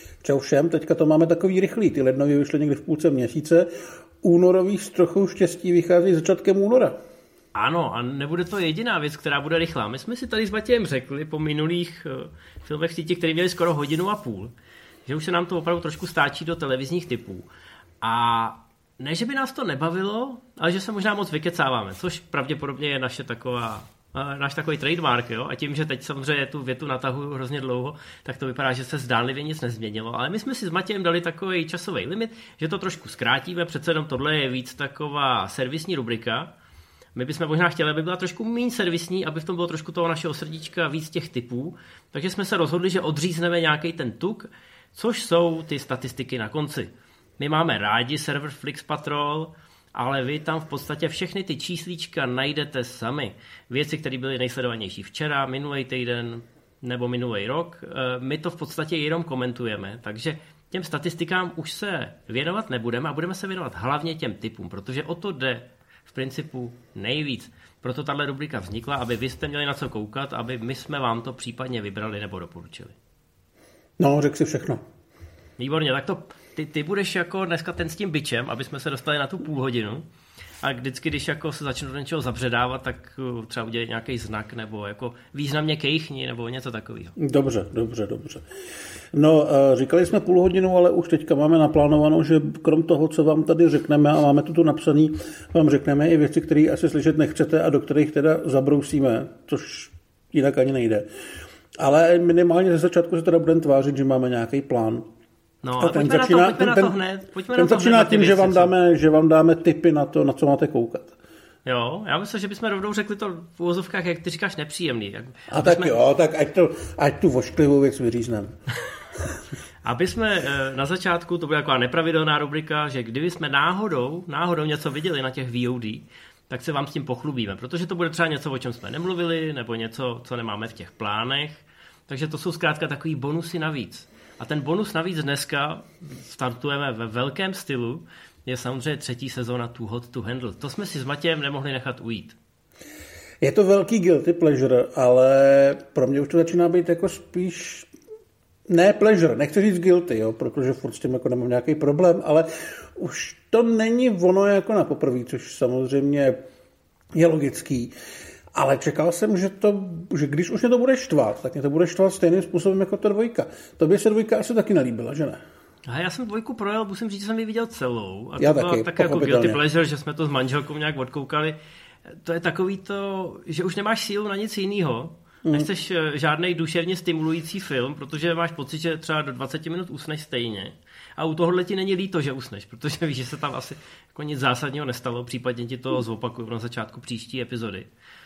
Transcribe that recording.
Čau všem, teďka to máme takový rychlý. Ty lednový vyšly někdy v půlce měsíce. Únorový s trochou štěstí vychází začátkem února. Ano, a nebude to jediná věc, která bude rychlá. My jsme si tady s Matějem řekli po minulých uh, filmech v síti, které měly skoro hodinu a půl, že už se nám to opravdu trošku stáčí do televizních typů. A ne, že by nás to nebavilo, ale že se možná moc vykecáváme, což pravděpodobně je naše taková náš takový trademark, jo? a tím, že teď samozřejmě tu větu natahuju hrozně dlouho, tak to vypadá, že se zdánlivě nic nezměnilo, ale my jsme si s Matějem dali takový časový limit, že to trošku zkrátíme, přece jenom tohle je víc taková servisní rubrika, my bychom možná chtěli, aby byla trošku méně servisní, aby v tom bylo trošku toho našeho srdíčka víc těch typů, takže jsme se rozhodli, že odřízneme nějaký ten tuk, což jsou ty statistiky na konci. My máme rádi server Flix Patrol, ale vy tam v podstatě všechny ty číslíčka najdete sami. Věci, které byly nejsledovanější včera, minulý týden nebo minulý rok, eh, my to v podstatě jenom komentujeme, takže těm statistikám už se věnovat nebudeme a budeme se věnovat hlavně těm typům, protože o to jde v principu nejvíc. Proto tahle rubrika vznikla, aby vy jste měli na co koukat, aby my jsme vám to případně vybrali nebo doporučili. No, řekl si všechno. Výborně, tak to ty, ty budeš jako dneska ten s tím bičem, aby jsme se dostali na tu půl hodinu. A vždycky, když jako se začnu do něčeho zabředávat, tak uh, třeba udělat nějaký znak nebo jako významně kejchni nebo něco takového. Dobře, dobře, dobře. No, uh, říkali jsme půl hodinu, ale už teďka máme naplánovanou, že krom toho, co vám tady řekneme, a máme to tu napsaný, vám řekneme i věci, které asi slyšet nechcete a do kterých teda zabrousíme, což jinak ani nejde. Ale minimálně ze začátku se teda budeme tvářit, že máme nějaký plán. No, a ten pojďme, začíná, na to, pojďme ten, na to hned. Pojďme ten na to začíná hned tím, že vám, dáme, že vám dáme tipy na to, na co máte koukat. Jo, já myslím, že bychom rovnou řekli to v úvozovkách, jak ty říkáš, nepříjemný. Jak, a tak jsme... jo, tak ať, to, ať tu vošklivou věc vyřízneme. aby jsme eh, na začátku, to byla taková nepravidelná rubrika, že kdyby jsme náhodou, náhodou něco viděli na těch VOD, tak se vám s tím pochlubíme, protože to bude třeba něco, o čem jsme nemluvili, nebo něco, co nemáme v těch plánech. Takže to jsou zkrátka takový bonusy navíc. A ten bonus navíc dneska startujeme ve velkém stylu, je samozřejmě třetí sezóna Too Hot to Handle. To jsme si s Matějem nemohli nechat ujít. Je to velký guilty pleasure, ale pro mě už to začíná být jako spíš ne pleasure, nechci říct guilty, jo, protože furt s tím jako nemám nějaký problém, ale už to není ono jako na poprvé, což samozřejmě je logický. Ale čekal jsem, že, to, že když už mě to bude štvat, tak mě to bude štvat stejným způsobem jako ta dvojka. Tobě se dvojka asi taky nelíbila, že ne? A já jsem dvojku projel, musím říct, že jsem ji viděl celou. A já to taky, byla také jako guilty pleasure, že jsme to s manželkou nějak odkoukali. To je takový to, že už nemáš sílu na nic jiného. Mm. Nechceš eh, žádný duševně stimulující film, protože máš pocit, že třeba do 20 minut usneš stejně. A u tohohle ti není líto, že usneš, protože víš, že se tam asi jako nic zásadního nestalo, případně ti to zopakuju na začátku příští epizody.